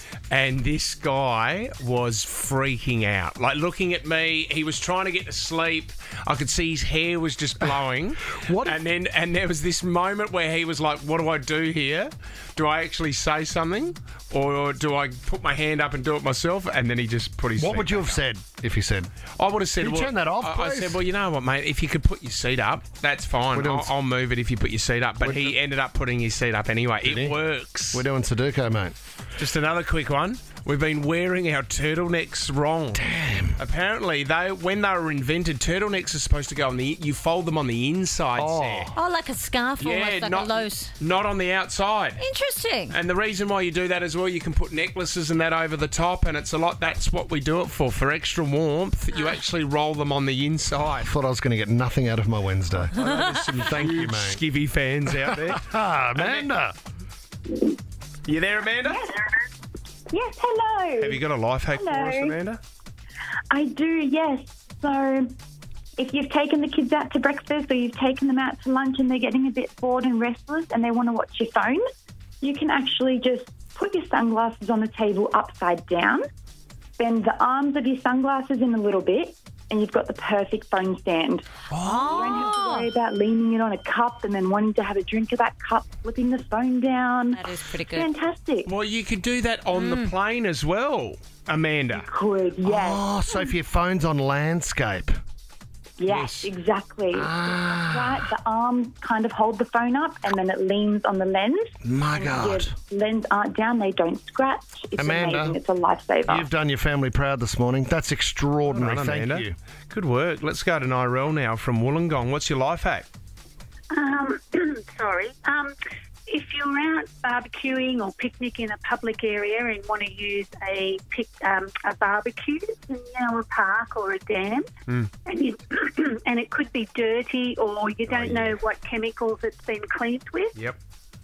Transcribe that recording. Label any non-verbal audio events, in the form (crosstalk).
And this guy was freaking out, like looking at me. He was trying to get to sleep. I could see his hair was just blowing. What if- And then, and there was this moment where he was like, "What do I do here? Do I actually say something, or do I put my hand up and do it myself?" And then he just put his. What seat would you back have said if you said? up. I would have said, Can you well, turn that off, I, I please? said, "Well, you know what, mate? If you could put your seat up, that's fine. doing I'll, s- I'll move it if you put your seat up." But he ended up putting his seat up anyway. It he? works. We're doing Sudoku, mate. Just another quick one. We've been wearing our turtlenecks wrong. Damn. Apparently, they when they were invented, turtlenecks are supposed to go on the you fold them on the inside. Oh. Sarah. Oh, like a scarf almost, like a loose. not on the outside. Interesting. And the reason why you do that as well, you can put necklaces and that over the top, and it's a lot. That's what we do it for. For extra warmth, you actually roll them on the inside. Thought I was going to get nothing out of my Wednesday. Thank you, mate. Skivvy fans out there. (laughs) ah, Amanda. you there, Amanda? Yes, hello. Have you got a life hack for us, Hello. Amanda? I do, yes. So if you've taken the kids out to breakfast or you've taken them out to lunch and they're getting a bit bored and restless and they want to watch your phone, you can actually just put your sunglasses on the table upside down, bend the arms of your sunglasses in a little bit, and you've got the perfect phone stand. You don't have to Ah. worry about leaning it on a cup and then wanting to have a drink of that cup, flipping the phone down. That is pretty good. Fantastic. Well, you could do that on the plane as well, Amanda. Good, yes. Oh, so if your phone's on landscape. Yes, exactly. Ah. Right, the arms kind of hold the phone up and then it leans on the lens. My Your God. lens aren't down, they don't scratch. It's Amanda, amazing. It's a lifesaver. You've done your family proud this morning. That's extraordinary. Right, Thank Amanda. you. Good work. Let's go to Nirel now from Wollongong. What's your life hack? Um, (clears throat) sorry. Um, if you're out barbecuing or picnic in a public area and want to use a pic, um, a barbecue in you know, a park or a dam, Hmm. and you, (clears throat) and it could be dirty or you don't know what chemicals it's been cleaned with. Yep.